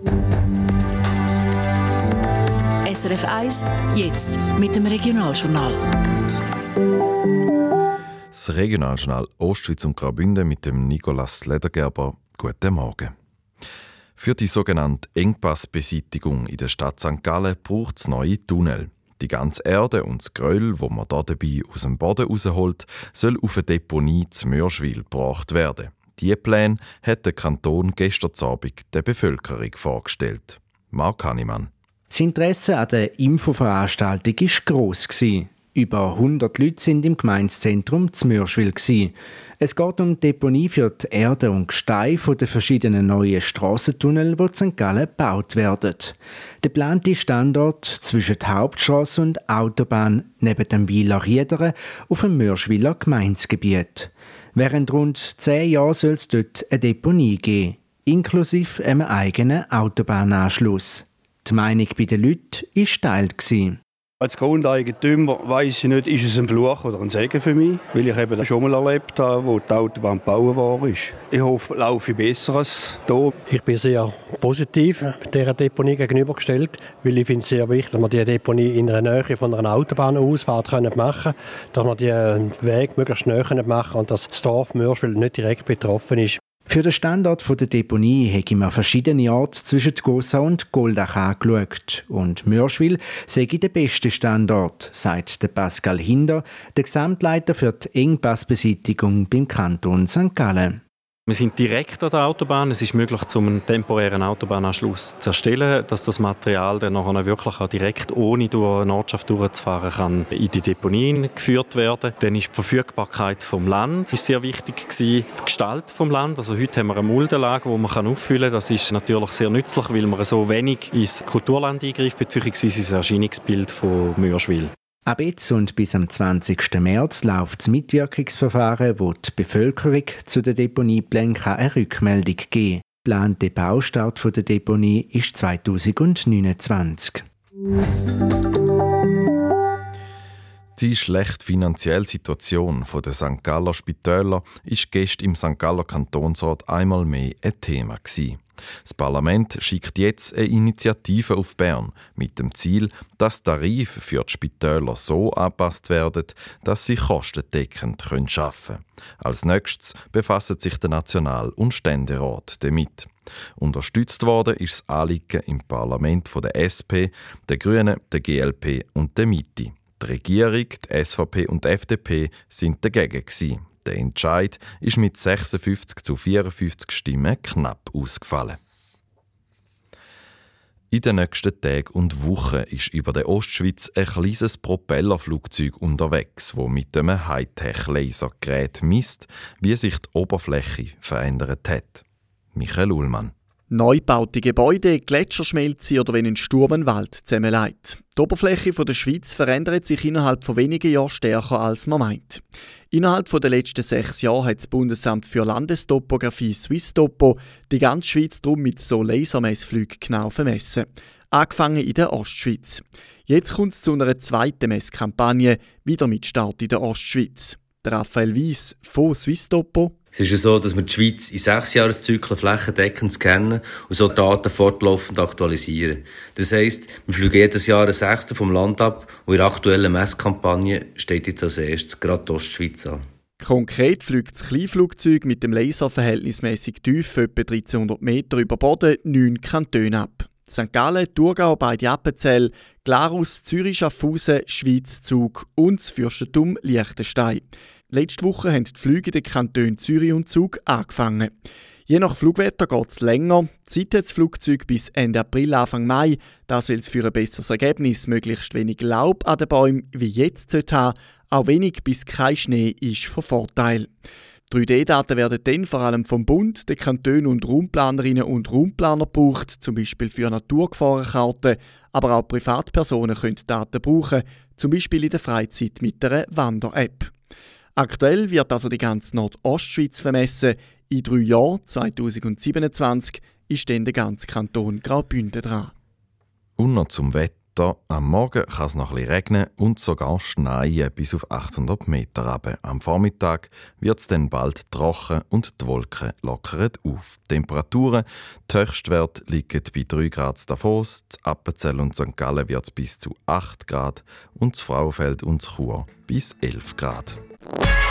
SRF 1, jetzt mit dem Regionaljournal. Das Regionaljournal Ostschweiz und Graubünden mit dem Nicolas Ledergerber. Guten Morgen. Für die sogenannte Engpassbeseitigung in der Stadt St. Gallen braucht es neue Tunnel. Die ganze Erde und das Gröll, wo man da dabei aus dem Boden rausholt, soll auf eine Deponie zu Mörschwil gebracht werden. Diese Pläne hat der Kanton gestern Abend der Bevölkerung vorgestellt. Mark Hannemann. Das Interesse an der Infoveranstaltung war gross. Über 100 Leute sind im Gemeindezentrum Zmörschwil. Es geht um Deponie für die Erde und Gestein den verschiedenen neuen Strassentunnel, die in St. Gallen gebaut werden. Der geplante Standort zwischen der Hauptstraße und Autobahn neben dem Wieler Riederen auf dem Mörschwiler Gemeindegebiet. Während rund zehn Jahren soll es dort eine Deponie geben, inklusive einem eigenen Autobahnanschluss. Die Meinung bei den Leuten war steil. Als Grundeigentümer weiß ich nicht, ist es ein Fluch oder ein Segen für mich, weil ich eben schon mal erlebt habe, wo die Autobahn gebaut war. Ich hoffe, laufe besser als hier. Ich bin sehr positiv dieser Deponie gegenübergestellt, weil ich finde es sehr wichtig, dass man diese Deponie in der Nähe von einer Autobahnausfahrt machen können, dass man den Weg möglichst näher machen und dass das Dorf Mörschwil nicht direkt betroffen ist. Für den Standort der Deponie habe man verschiedene Orte zwischen Gossa und Goldach angeschaut. Und Mörschwil sei der beste Standort, sagt Pascal Hinder, der Gesamtleiter für die Engpassbeseitigung beim Kanton St. Gallen. Wir sind direkt an der Autobahn. Es ist möglich, um einen temporären Autobahnanschluss zu erstellen, dass das Material dann nachher wirklich auch direkt ohne durch eine Ortschaft durchzufahren kann in die Deponien geführt werden. Dann ist die Verfügbarkeit vom Land ist sehr wichtig gewesen. Die Gestalt vom Land. Also heute haben wir eine Muldenlage, die man auffüllen kann. Das ist natürlich sehr nützlich, weil man so wenig ins Kulturland eingreift beziehungsweise ins Erscheinungsbild von Mürschwil. Ab jetzt und bis am 20. März läuft das Mitwirkungsverfahren, wo die Bevölkerung zu den Deponieplänen eine Rückmeldung geben kann. Geplante Baustart der Deponie ist 2029. Die schlechte finanzielle Situation der St. Galler Spitäler ist gestern im St. Galler Kantonsrat einmal mehr ein Thema gewesen. Das Parlament schickt jetzt eine Initiative auf Bern mit dem Ziel, dass Tarife für die Spitäler so angepasst werden, dass sie kostendeckend arbeiten können. Als nächstes befasst sich der National- und Ständerat damit. Unterstützt worden ist das Anliegen im Parlament von der SP, der Grünen, der GLP und der Mitte. Die Regierung, die SVP und die FDP sind dagegen. Der Entscheid ist mit 56 zu 54 Stimmen knapp ausgefallen. In den nächsten Tagen und Wochen ist über der Ostschweiz ein kleines Propellerflugzeug unterwegs, wo mit einem Hightech-Lasergerät misst, wie sich die Oberfläche verändert hat. Michael Ullmann. Neu gebaute Gebäude, Gletscherschmelze oder wenn ein Sturm einen Wald zusammenlegt. Die Oberfläche der Schweiz verändert sich innerhalb von wenigen Jahren stärker als man meint. Innerhalb der letzten sechs Jahre hat das Bundesamt für Landestopographie Swisstopo die ganze Schweiz drum mit so Lasermessflügen genau vermessen. Angefangen in der Ostschweiz. Jetzt kommt es zu einer zweiten Messkampagne, wieder mit Start in der Ostschweiz. Raphael Weiss von Swisstopo. Es ist ja so, dass wir die Schweiz in sechs Jahreszyklen flächendeckend scannen und so Daten fortlaufend aktualisieren. Das heisst, wir fliegen jedes Jahr ein Sechstel vom Land ab und in der aktuellen Messkampagne steht jetzt als erstes gerade die Ostschweiz an. Konkret fliegt das Kleinflugzeug mit dem Laser verhältnismäßig tief, etwa 1300 Meter über Boden, neun Kantone ab. St. Gallen, Thurgau, beide Appenzell, Glarus, Zürich, Schaffhausen, Schweiz, Zug und das Fürstentum Liechtenstein. Letzte Woche haben die Flüge in den Kantonen Zürich und Zug angefangen. Je nach Flugwetter geht es länger. Zeit hat das Flugzeug bis Ende April, Anfang Mai. Das will es für ein besseres Ergebnis möglichst wenig Laub an den Bäumen wie jetzt haben. Auch wenig bis kein Schnee ist von Vorteil. 3D-Daten werden dann vor allem vom Bund, den Kantonen und Raumplanerinnen und Raumplaner gebraucht, zum Beispiel für Naturgefahrenkarten, aber auch Privatpersonen können Daten brauchen, zum Beispiel in der Freizeit mit einer Wander-App. Aktuell wird also die ganze Nordostschweiz vermessen. In drei Jahren, 2027, ist dann der ganze Kanton Graubünden dran. Und noch zum Wetter. Am Morgen kann es noch ein bisschen regnen und sogar schneien bis auf 800 Meter runter. Am Vormittag wird es dann bald trocken und die Wolken lockern auf. Die Temperaturen, die Höchstwerte liegen bei 3 Grad Davos, zu Appenzell und St. Gallen wird es bis zu 8 Grad und zu Frauenfeld und zu Chur bis 11 Grad.